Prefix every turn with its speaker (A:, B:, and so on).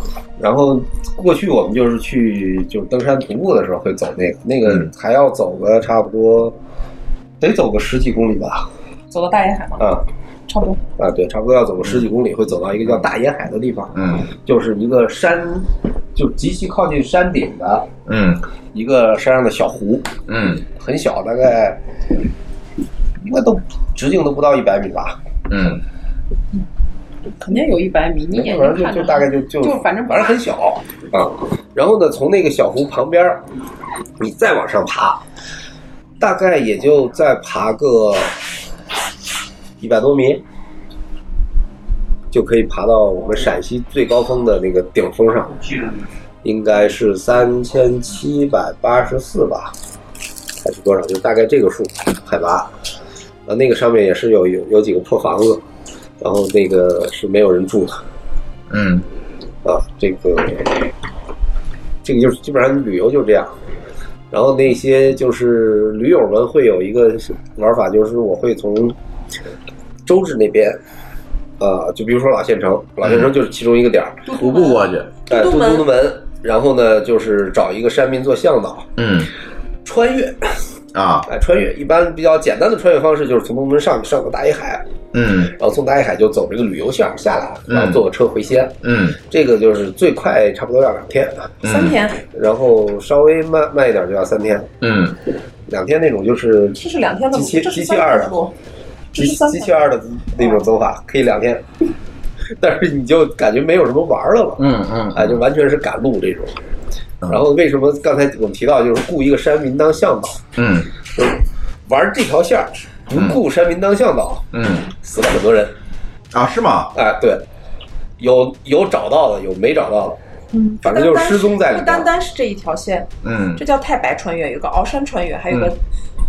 A: 然后过去我们就是去就是登山徒步的时候会走那个，那个还要走个差不多得走个十几公里吧，
B: 走到大野海吗？
A: 啊
B: 差不多。
A: 啊对，差不多要走个十几公里，会走到一个叫大野海的地方，
C: 嗯
A: 就是一个山，就极其靠近山顶的
C: 嗯
A: 一个山上的小湖，
C: 嗯
A: 很小，大概应该都直径都不到一百米吧，
C: 嗯
B: 肯定有一百米，你眼
A: 反正
B: 睛
A: 就
B: 看
A: 就
B: 着
A: 大概就就
B: 就反正
A: 反正很小啊。然后呢，从那个小湖旁边儿，你再往上爬，大概也就再爬个一百多米，就可以爬到我们陕西最高峰的那个顶峰上。应该是三千七百八十四吧，还是多少？就大概这个数海拔。呃，那个上面也是有有有几个破房子，然后那个是没有人住的。
C: 嗯，
A: 啊，这个这个就是基本上旅游就这样。然后那些就是驴友们会有一个玩法，就是我会从周至那边，啊，就比如说老县城，老县城就是其中一个点儿，
C: 徒步过去，
A: 哎，都督门，然后呢就是找一个山民做向导，
C: 嗯，
A: 穿越。
C: 啊，
A: 哎，穿越一般比较简单的穿越方式就是从东门上上个大一海，
C: 嗯
A: 然后从大一海就走这个旅游线儿下来，然后坐个车回西安。
C: 嗯
A: 这个就是最快，差不多要两天，啊
C: 三天，
A: 然后稍微慢慢一点就要三天，
C: 嗯，
A: 两天那 种就是
B: 这是两天的
A: 极
B: 路，
A: 其
B: 这
A: 极
B: 是
A: 其
B: 三
A: 二
B: 天的
A: 的
B: 路，
A: 极极其二的那种走法，可以两天， 但是你就感觉没有什么玩儿的了，
C: 嗯嗯，
A: 哎，就完全是赶路这种。然后为什么刚才我们提到就是雇一个山民当向导，
C: 嗯
A: 玩这条线儿，不雇山民当向导，
C: 嗯，
A: 死了很多人
C: 啊，是吗？
A: 哎，对，有有找到的，有没找到的，
B: 嗯，
A: 反正就是失踪在里
B: 不
A: 面
B: 单。单是这一条线，
C: 嗯
B: 这叫太白穿越，有个鳌山穿越，还有个
A: 嗯